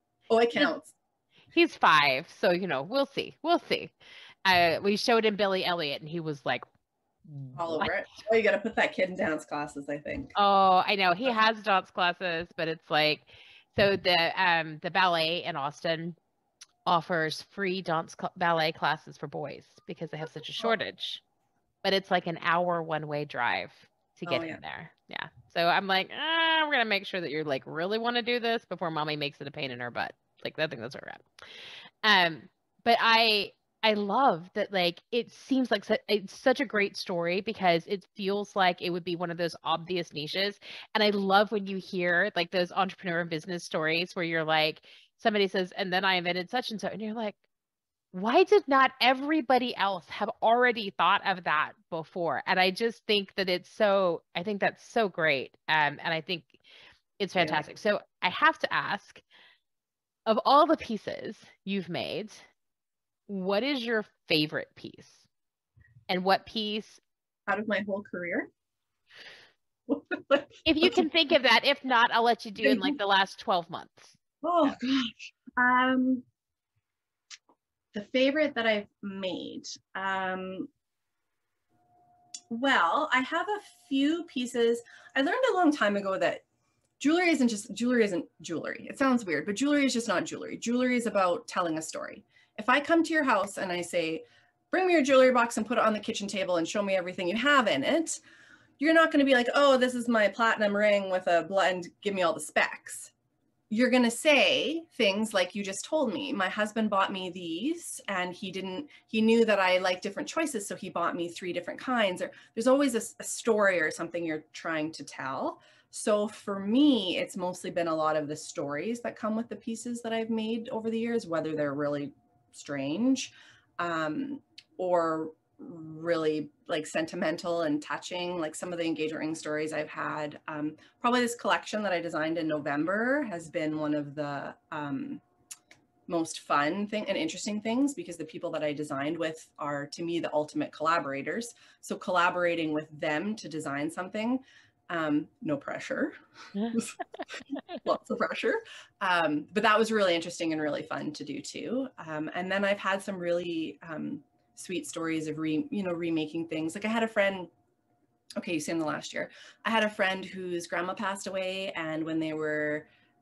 Oh, it counts. He's, he's five, so you know we'll see. We'll see. Uh, we showed him Billy Elliot, and he was like, all over it. Oh, you got to put that kid in dance classes, I think. Oh, I know. He has dance classes, but it's like So the um the ballet in Austin offers free dance cl- ballet classes for boys because they have such a Oh. shortage. But it's like an hour one way drive to Oh, get yeah. in there. Yeah. So I'm like, ah, we're gonna make sure that you're like really want to do this before mommy makes it a pain in her butt. Like I think that's where we're at. Um, but I I love that like it seems like su- it's such a great story because it feels like it would be one of those obvious niches. And I love when you hear like those entrepreneur and business stories where you're like, somebody says, and then I invented such and so, and you're like, why did not everybody else have already thought of that before? And I just think that it's so, I think that's so great. Um, and I think it's Yeah. fantastic. So I have to ask, of all the pieces you've made, what is your favorite piece? And what piece, Out of my whole career. if you can think of that, if not, I'll let you do in like the last 12 months. Oh gosh. Um the favorite that I've made. Um well, I have a few pieces. I learned a long time ago that jewelry isn't just jewelry isn't jewelry. It sounds weird, but jewelry is just not jewelry. Jewelry is about telling a story. If I come to your house and I say, "Bring me your jewelry box and put it on the kitchen table and show me everything you have in it," you're not going to be like, "Oh, this is my platinum ring with a blend. Give me all the specs." you're going to say things like you just told me my husband bought me these and he didn't he knew that i like different choices so he bought me three different kinds or there's always a story or something you're trying to tell so for me it's mostly been a lot of the stories that come with the pieces that i've made over the years whether they're really strange um, or really like sentimental and touching. Like some of the engagement ring stories i've had um, probably this collection that i designed in november has been one of the um, most fun thing and interesting things because the people that i designed with are to me the ultimate collaborators. So collaborating with them to design something um, no pressure. Lots of pressure. Um, but that was really interesting and really fun to do too. Um, and then i've had some really um, sweet stories of re you know remaking things. Like i had a friend okay you in the last year. I had a friend whose grandma passed away and when they were